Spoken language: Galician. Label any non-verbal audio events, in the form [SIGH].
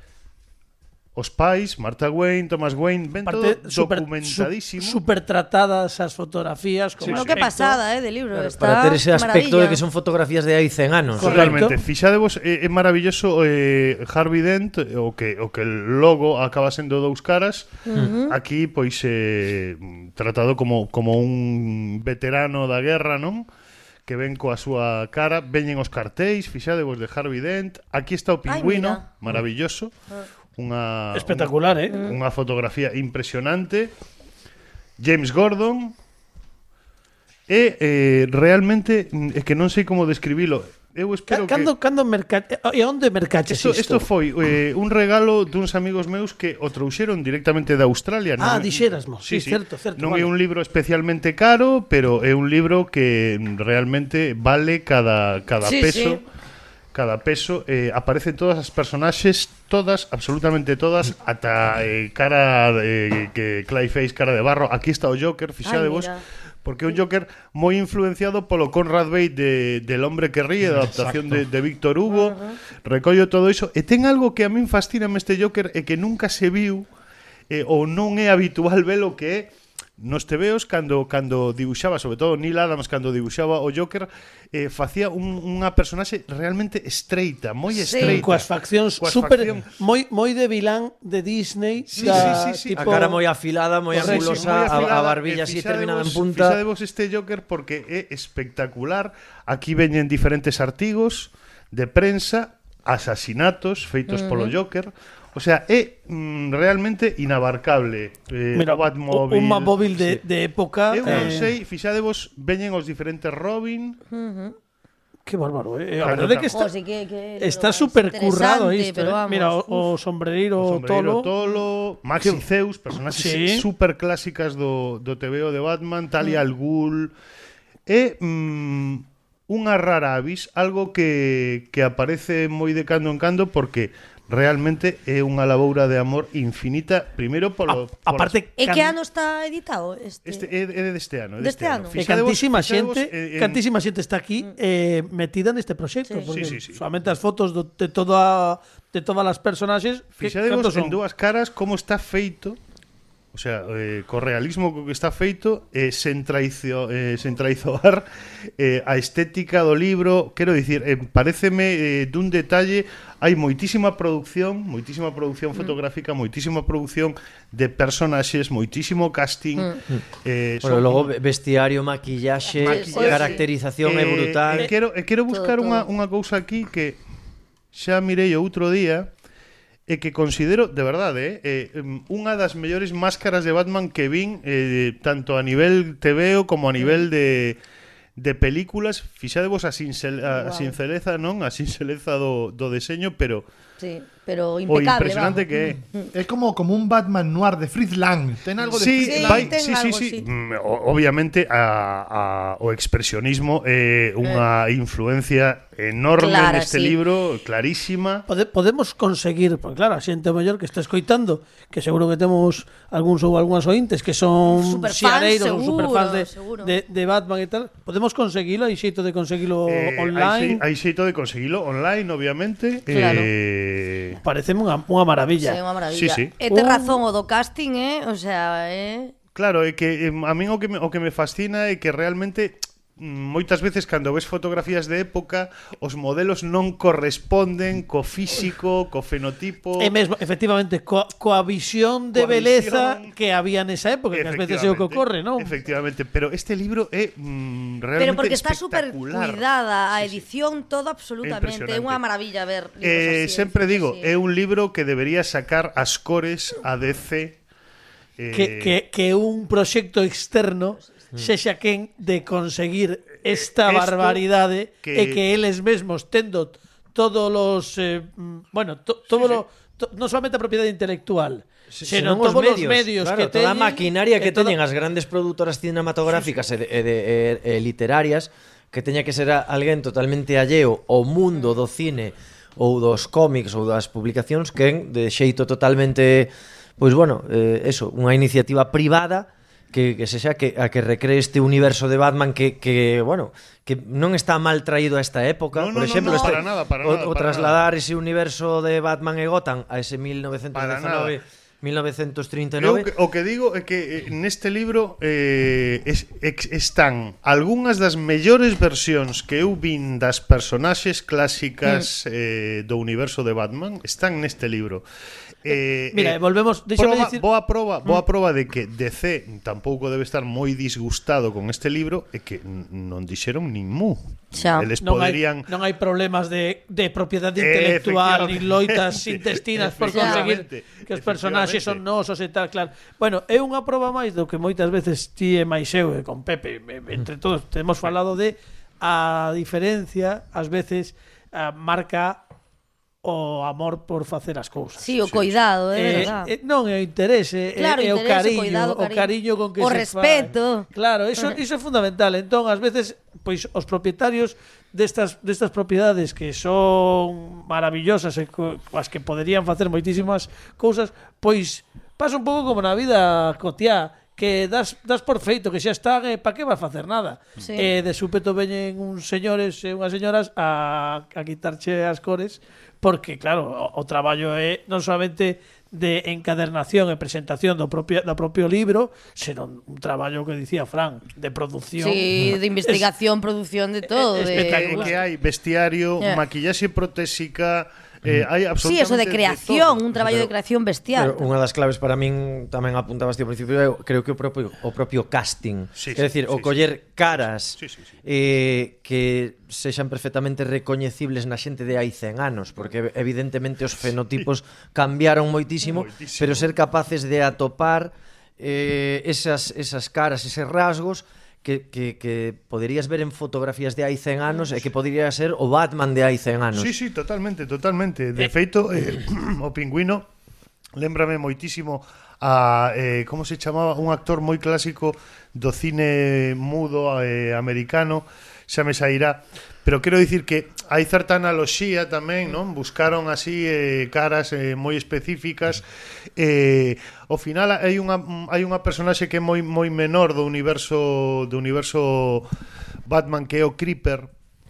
Os pais, Martha Wayne, Thomas Wayne, ven Parte todo super, documentadísimo. super tratadas as fotografías. Como Bueno, aspecto. qué pasada, ¿eh? De libro. Está Para ter ese aspecto maravilla. de que son fotografías de hai 100 anos. Correcto. Totalmente. Fixadevos, é, é maravilloso eh, Harvey Dent, o que o que logo acaba sendo dous caras. Aquí pois eh, tratado como como un veterano da guerra, non? Que ven coa súa cara, veñen os cartéis, fixadevos de Harvey Dent. Aquí está o Ai, pingüino, mira. maravilloso. Ah. Unha Espectacular, eh? unha- Unha fotografía impresionante. James Gordon, E eh, realmente mm, é que non sei como describilo. Eu espero Ca- Cando, que cando merca... eh, E onde mercaches Isto, isto? isto foi eh, un regalo duns amigos meus que o trouxeron directamente de Australia. Ah, non- dixérasmo. Sí, certo, certo, Non é vale. un libro especialmente caro, pero é un libro que mm, realmente vale cada, cada Sí, peso. sí. Cada peso eh, aparecen todas as personaxes, todas, absolutamente todas, ata eh, cara eh, que Clayface, cara de barro. Aquí está o Joker, fixadevos. mira. Porque é un Joker moi influenciado polo Conrad Bate de, del Hombre que ríe, da adaptación de, de Víctor Hugo. Recollo todo iso. E ten algo que a min fascina este Joker e que nunca se viu eh, ou non é habitual velo que é nos tebeos cando cando dibuixaba, sobre todo Neil Adams cando dibuixaba o Joker, eh, facía un, unha personaxe realmente estreita, moi Sí. estreita. Coas faccións Coas super facción- moi moi de vilán de Disney, Sí, da sí, sí, sí. A tipo cara moi afilada, moi Correcto, eh, angulosa, a, a barbilla así terminada en eh, punta. Fixadevos este Joker porque é espectacular. Aquí veñen diferentes artigos de prensa, asasinatos feitos polo Joker. O sea, é mm, realmente inabarcable. Eh, mira, o Batmóvil, un Batmóvil de, de época. Eu eh, non sei, fixadevos, veñen os diferentes Robin, Que bárbaro, eh. A Claro, verdade é que Oh, está sí, que- que está es super currado interesante, isto. pero eh. vamos, Mira, o, o o sombreiro, tolo. Sombreiro Tolo, Maxi Que- Zeus, personaxes Sí. super clásicas do, do TVO de Batman, Talia al Ghul, e mm, unha rara avis, algo que, que aparece moi de cando en cando porque realmente é unha laboura de amor infinita, primeiro polo... A- aparte ¿En qué can- ano está editado este? Este, é, é deste ano. é Deste ano. Que Fixadevos- cantísima fixadevos, xente, eh, en- cantísima xente está aquí eh, metida neste proxecto, Mm. Sí. porque Sí, sí, sí. solamente as fotos do, de toda de todas as personaxes, que cantos Fixadevos en son? dúas caras como está feito O sea, eh, co realismo co que está feito eh, sen, traicio, eh, sen traizoar [LAUGHS] eh, a estética do libro Quero dicir, eh, pareceme eh, dun detalle Hai moitísima producción, moitísima producción Mm. fotográfica Moitísima producción de personaxes, moitísimo Mm. casting eh, son- Bueno, logo ve- vestiario, maquillaxe, Maquillaxe. caracterización é Eh, brutal. E quero, e quero buscar Todo, unha, todo. unha cousa aquí que xa mirei o outro día e que considero, de verdade, eh, eh, em, unha das mellores máscaras de Batman que vin eh, tanto a nivel TVO como a nivel de de películas, fixadevos a, sincel, a, a Guau. sinceleza, non? A sinceleza do, do deseño, pero Sí, o pero impecable. impresionante vamos. que é. Mm. Es como, como un Batman noir de Fritz Lang. Ten algo de Sí, Fritz Sí, Lang. vai- ten sí, algo, sí, sí. sí. Mm, o- Obviamente a, a, o expresionismo é unha influencia enorme Eh. Clara, neste sí. libro, clarísima. Pode, podemos conseguir, porque claro, a xente maior que está escoitando, que seguro que temos algúns ou algúns ointes que son Superfans, xiareiros ou seguro, superfans de, seguro. de, de Batman e tal, podemos conseguilo, hai xeito de conseguilo Eh, online. Hai, xe- hai xeito de conseguilo online, obviamente. Claro. Eh, Pareceme unha, unha maravilla. Sí, unha maravilla. Sí, sí. E Oh. te razón o do casting, eh? O sea, eh? Claro, é que em, a min o que me, o que me fascina é que realmente mm, moitas veces cando ves fotografías de época os modelos non corresponden co físico, co fenotipo. E mesmo, efectivamente, coa, coa visión de Coa beleza visión. que había nesa época, que ás veces é o que ocorre, non? Efectivamente, pero este libro é mm, realmente Pero porque está super espectacular. cuidada a edición todo absolutamente, Impresionante. é unha maravilla ver. libros Eh, así, sempre libros digo, así. é un libro que debería sacar as cores a DC eh, que, que, que un proxecto externo se xaquen de conseguir esta Mm. Esto barbaridade que- e que eles mesmos tendo todos os eh, mm, bueno, to, todo lo, to- non solamente a propiedade intelectual, Se- senón senón os todos os medios medios, claro, que toda a teñen, maquinaria e que toda- teñen as grandes produtoras cinematográficas e, de, e de, e- e literarias que teña que ser a- alguén totalmente alleo ao mundo do cine ou dos cómics ou das publicacións que de xeito totalmente pois bueno, eh, eso, unha iniciativa privada que, que sexa que, a que recree este universo de Batman que, que bueno, que non está mal traído a esta época, No, no, por no, exemplo, no, este- para nada, para o, nada, o para trasladar ese universo de Batman e Gotham a ese 1919 Para nada. 1939 Eu que- o que digo é que eh, neste libro eh, es, ex, están algunhas das mellores versións que eu vin das personaxes Mm. clásicas eh, do universo de Batman están neste libro. Eh, Mira, eh, volvemos- déxame Mm. proba, dicir- boa proba, boa proba de que DC tampouco debe estar moi disgustado con este libro e que n- non dixeron nin mu. Xa. Eles non hai, poderían non hai problemas de, de propiedade intelectual ni loitas intestinas por conseguir Efectivamente, que os personaxes son efectivamente. nosos e tal, claro. Bueno, é unha proba máis do que moitas veces ti e máis eu e con Pepe, e- entre todos temos falado de a diferencia ás veces a marca o amor por facer as cousas. Sí, o coidado, é Eh, verdad. eh, non é o interese, é- Claro, é, o interese, cariño, coidado, o cariño cariño. con que O se respeto. fai. Claro, [LAUGHS] iso iso é fundamental. Entón, ás veces, pois os propietarios destas destas propiedades que son maravillosas e co- as que poderían facer moitísimas cousas, pois pasa un pouco como na vida cotiá que das, das por feito que xa están e pa que vas facer nada. Eh, Sí. E de súpeto veñen uns señores e unhas señoras a, a quitarche as cores porque claro, o, o traballo é non solamente de encadernación e presentación do propio do propio libro, senón un traballo que dicía Fran, de producción. Sí, [LAUGHS] de investigación, producción, de todo. eh, es- Eh, De... que hai vestiario, Yeah. maquillaxe protésica, Mm. eh, hai Eh. Sí, absolutamente eso de creación, un traballo de creación bestial. Pero unha das claves para min tamén apuntabas ti ao principio, eu creo que o propio o propio casting, Sí, sí, é dicir, sí, sí. o coller caras Sí, sí, sí. eh que sexan perfectamente recoñecibles na xente de hai 100 anos, porque evidentemente os fenotipos cambiaron moitísimo, Moitísimo. pero ser capaces de atopar eh esas esas caras, eses rasgos que, que, que poderías ver en fotografías de hai 100 anos e que podería ser o Batman de hai 100 anos. Sí, sí, totalmente, totalmente. De feito, eh, [CLEARS THROAT] o pingüino lembrame moitísimo a eh, como se chamaba un actor moi clásico do cine mudo eh, americano, xa me sairá, pero quero dicir que hai certa analoxía tamén, non? Buscaron así eh, caras eh, moi específicas eh, ao final hai unha hai unha personaxe que é moi moi menor do universo do universo Batman que é o Creeper,